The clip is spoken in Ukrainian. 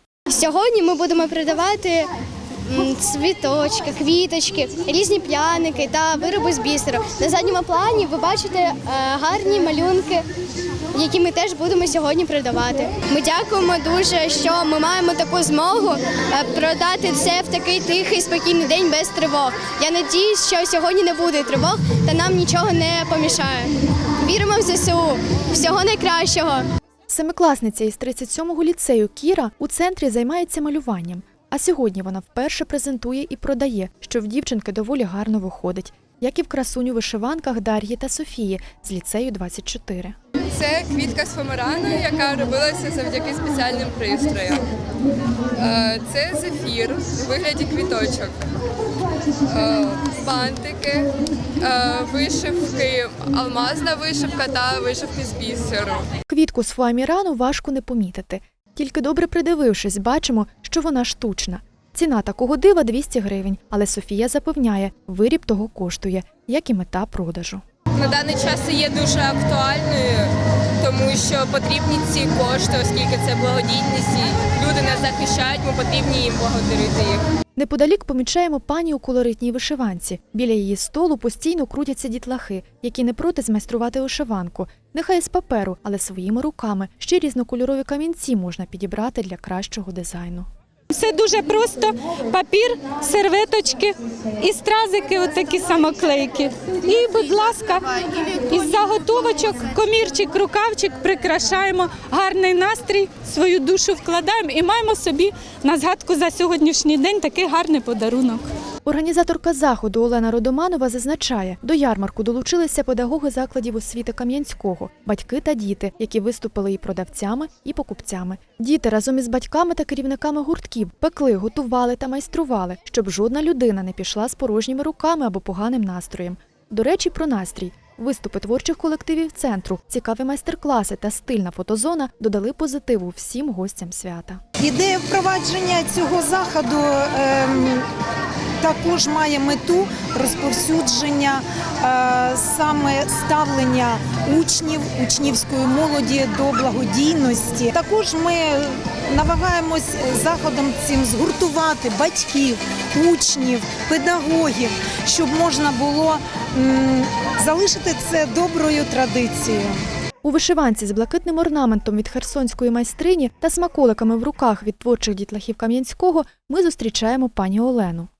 Сьогодні ми будемо продавати м, цвіточки, квіточки, різні пряники та вироби з бісеру. На задньому плані ви бачите е, гарні малюнки, які ми теж будемо сьогодні продавати. Ми дякуємо дуже, що ми маємо таку змогу е, продати це в такий тихий, спокійний день без тривог. Я надіюсь, що сьогодні не буде тривог та нам нічого не помішає. Віримо в ЗСУ. Всього найкращого. Семикласниця із 37-го ліцею Кіра у центрі займається малюванням. А сьогодні вона вперше презентує і продає, що в дівчинки доволі гарно виходить, як і в красуню вишиванках Дар'ї та Софії з ліцею 24. Це квітка з фомарану, яка робилася завдяки спеціальним пристроям. Е, Це зефір у вигляді квіточок, Е, бантики, е, вишивки, алмазна вишивка та вишивки з бісеру. Квітку з фуамірану важко не помітити. Тільки добре придивившись, бачимо, що вона штучна. Ціна такого дива 200 гривень, але Софія запевняє, виріб того коштує, як і мета продажу. На даний час є дуже актуальною, тому що потрібні ці кошти, оскільки це благодійність, і люди нас захищають, ми потрібні їм благодарити їх. Неподалік помічаємо пані у колоритній вишиванці. Біля її столу постійно крутяться дітлахи, які не проти змайструвати вишиванку. Нехай з паперу, але своїми руками. Ще різнокольорові камінці можна підібрати для кращого дизайну. Все дуже просто: папір, серветочки і стразики, отакі самоклейки. І, будь ласка, із заготовочок, комірчик, рукавчик прикрашаємо гарний настрій, свою душу вкладаємо і маємо собі на згадку за сьогоднішній день такий гарний подарунок. Організаторка заходу Олена Родоманова зазначає, до ярмарку долучилися педагоги закладів освіти Кам'янського, батьки та діти, які виступили і продавцями, і покупцями. Діти разом із батьками та керівниками гуртків пекли, готували та майстрували, щоб жодна людина не пішла з порожніми руками або поганим настроєм. До речі, про настрій. Виступи творчих колективів центру, цікаві майстер-класи та стильна фотозона додали позитиву всім гостям свята. Ідея впровадження цього заходу ем, також має мету розповсюдження е, саме ставлення учнів, учнівської молоді до благодійності. Також ми намагаємось заходом цим згуртувати батьків, учнів, педагогів, щоб можна було залишити це доброю традицією. У вишиванці з блакитним орнаментом від херсонської майстрині та смаколиками в руках від творчих дітлахів Кам'янського ми зустрічаємо пані Олену.